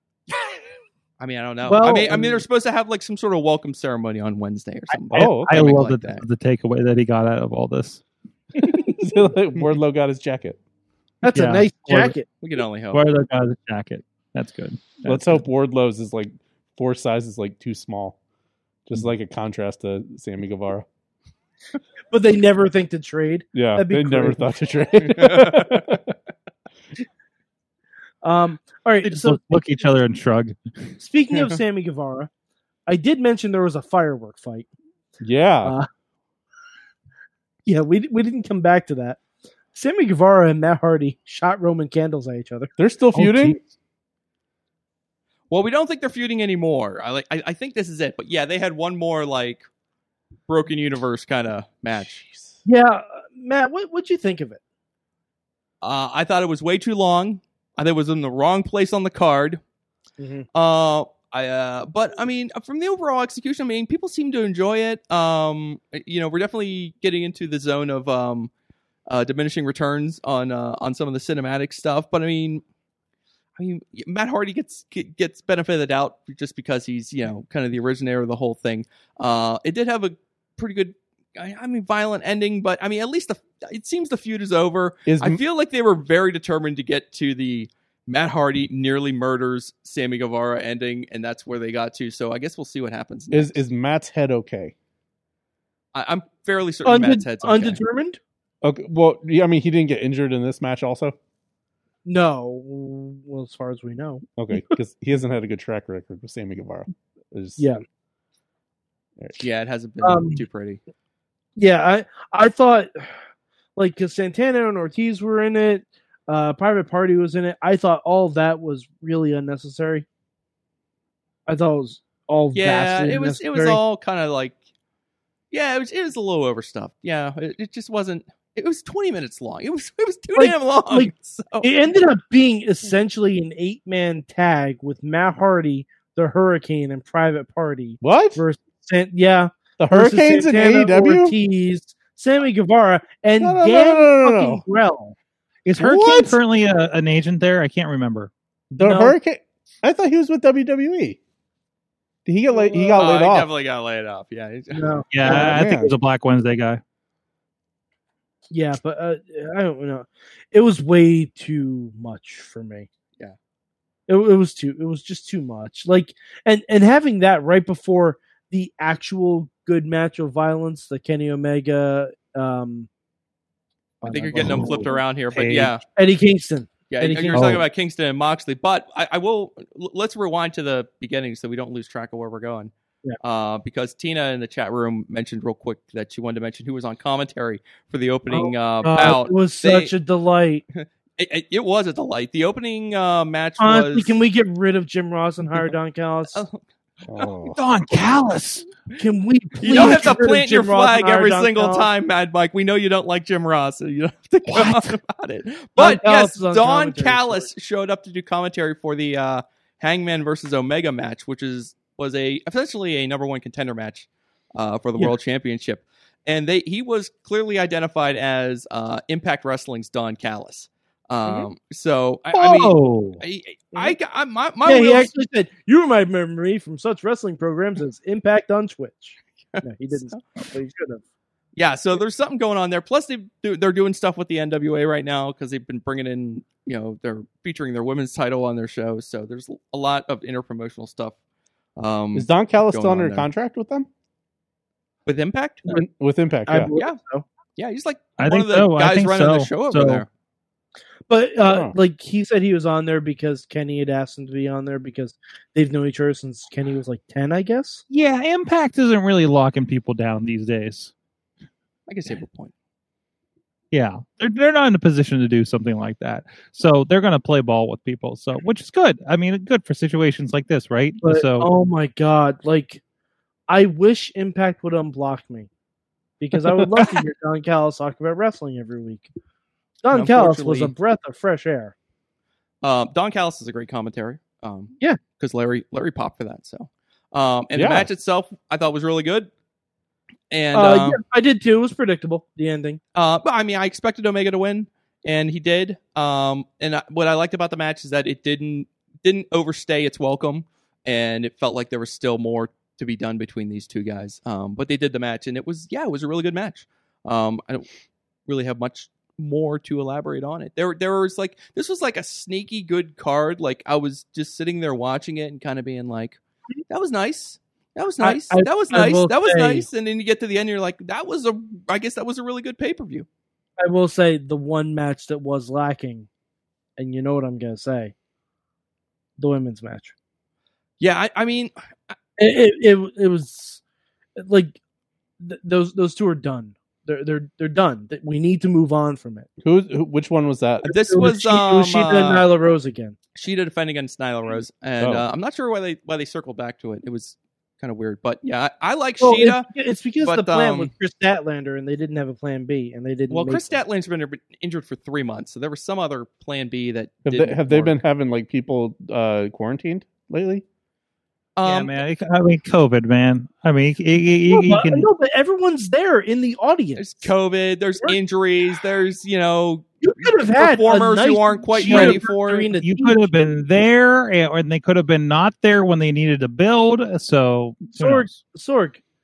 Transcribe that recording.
I mean, I don't know. I Well, mean, I mean, um, they're supposed to have like some sort of welcome ceremony on Wednesday or something. Oh, okay. I, I Something love like the, that. the takeaway that he got out of all this. so like, Wardlow got his jacket. That's Yeah. a nice Or- jacket. we can only hope. Where the guy's jacket? That's good. That's Let's hope Wardlow's is like four sizes like too small, just like a contrast to Sammy Guevara. But they never think to trade. Yeah, That'd be they never great. thought to trade. Um, all They right. just So look, look each other and shrug. speaking of Sammy Guevara, I did mention there was a firework fight. yeah, Uh, Yeah, we we didn't come back to that. Sammy Guevara and Matt Hardy shot Roman candles at each other. they're still feuding. Well, we don't think they're feuding anymore. I like. I, I think this is it. But yeah, they had one more like broken universe kind of match. Yeah, uh, Matt, what what'd you think of it? Uh, I thought it was way too long. I thought it was in the wrong place on the card. Uh, I, uh, but I mean, from the overall execution, I mean, people seem to enjoy it. Um, you know, we're definitely getting into the zone of um, uh, diminishing returns on uh, on some of the cinematic stuff. But I mean, I mean, Matt Hardy gets ge- gets benefit of the doubt just because he's you know kind of the originator of the whole thing. Uh, it did have a pretty good, I, I mean, violent ending, but I mean, at least the it seems the feud is over. Is I feel like they were very determined to get to the Matt Hardy nearly murders Sammy Guevara ending, and that's where they got to. So I guess we'll see what happens. is next. is Matt's head okay? I, I'm fairly certain Matt's Unde- head's okay. undetermined? Okay. Well, yeah, I mean, he didn't get injured in this match, also. No, well, as far as we know. Okay, because he hasn't had a good track record with Sammy Guevara. It's- Yeah. yeah, it hasn't been Um, too pretty. Yeah, I I thought like because Santana and Ortiz were in it, uh, Private Party was in it. I thought all that was really unnecessary. I thought it was all Yeah, vastly it was. It was unnecessary. all kind of like, yeah, it was. It was a little overstuffed. Yeah, it, it just wasn't. It was 20 minutes long. It was. It was too Like- damn long. like, so, It ended up being essentially an eight man tag with Matt Hardy, the Hurricane, and Private Party What? versus San- yeah The versus Hurricanes in Santana, AEW? Ortiz, Sammy Guevara, and No, no, no, Dan no, no, no, fucking no. Grell. Is Hurricane What? currently a, an agent there? I can't remember. The No. Hurricane. I thought he was with WWE. Did he get laid? He got Oh, laid he off. definitely got laid off. Yeah, it- No, Yeah, Oh, I- I think man. it was a Black Wednesday guy. Yeah, but uh, I don't know. It was way too much for me. Yeah. it, it was too. It was just too much. Like, and and having that right before the actual good match of violence, the Kenny Omega. Um, I think you're getting them flipped around here, but Hey. yeah. Eddie Kingston. Yeah, And and he you're came- talking Oh. about Kingston and Moxley, but I, I will l- let's rewind to the beginning so we don't lose track of where we're going. Yeah. Uh, because Tina in the chat room mentioned real quick that she wanted to mention who was on commentary for the opening uh, Uh, bout. it was They- such a delight. It, it- it was a delight. The opening uh, match Honestly, was. can we get rid of Jim Ross and hire Don Callis? Oh, Oh. Don Callis. Can we? Please you don't have to get rid of plant your Jim Ross and flag hire every Don single Callis? time, Mad Mike. We know you don't like Jim Ross, so you don't have to go on about it. But Callis yes, is on Don commentary, Callis showed up to do commentary for the uh, Hangman versus Omega match, which is was a essentially a number one contender match uh, for the Yeah. world championship, and they he was clearly identified as uh, Impact Wrestling's Don Callis. Um, Mm-hmm. So I, I mean, Oh, I, I, I- my, my yeah, he wheels- actually said, "You remind memory from such wrestling programs as Impact on Twitch." No, he didn't. but he should have. yeah, so there's something going on there. Plus, they do, they're doing stuff with the NWA right now because they've been bringing in, you know, they're featuring their women's title on their show. So there's a lot of interpromotional stuff. Um, Is Don Callis still Going on under there. contract with them? with Impact, With Impact, I yeah. believe Yeah. so. yeah, he's like I one think of the so. I guys think running the so. show over So- there. But uh, Oh. like he said, he was on there because Kenny had asked him to be on there because they've known each other since Kenny was like ten, I guess. Yeah, Impact isn't really locking people down these days. I guess you have a point. Yeah, they're, they're not in a position to do something like that. So they're going to play ball with people. So which is good. I mean, good for situations like this, right? But so oh my god, like I wish Impact would unblock me because I would love to hear Don Callis talk about wrestling every week. Don And Callis was a unfortunately- breath of fresh air. Um, Don Callis is a great commentary. Um, Yeah. because Larry Larry popped for that. So, um, and Yeah. the match itself, I thought was really good. And uh, um, yeah, I did too. It was predictable. The ending. Uh, but I mean, I expected Omega to win, and he did. Um, and I, what I liked about the match is that it didn't didn't overstay its welcome, and it felt like there was still more to be done between these two guys. Um, but they did the match, and it was yeah, it was a really good match. Um, I don't really have much more to elaborate on it. There, there was like this was like a sneaky good card. Like I was just sitting there watching it and kind of being like, that was nice. That was I- nice. I- that was I nice. will That was say- nice. And then you get to the end, you're like, that was a. I guess that was a really good pay per view. I will say the one match that was lacking, and you know what I'm gonna say, the women's match. Yeah, I, I mean, it it, it, it was like th- those those two are done. They're they're they're done. Th- We need to move on from it. Who, who? Which one was that? this It was She- it um, was Sheeta and uh, Nyla Rose again. Sheeta defending against Nyla Rose, and Oh. uh, I'm not sure why they why they circled back to it. It was kind of weird, but yeah, I, I like Well, Sheeta. it's, it's because but, the plan was um, Chris Statlander, and they didn't have a plan B, and they didn't. Well, make Chris one. Statland's been injured for three months, so there was some other plan B that Have they, didn't have they work. been having like people uh, quarantined lately? Um, yeah, man. I mean, COVID, man. I mean, you, you- you- No, you but, can. no, but everyone's there in the There's audience. COVID. There's Work. injuries. There's you know you could have had a performers nice who aren't quite Sheeta ready for it. Arena You team. could have been there, and- or they could have been not there when they needed to build. So, who Sorg, knows? Sorg,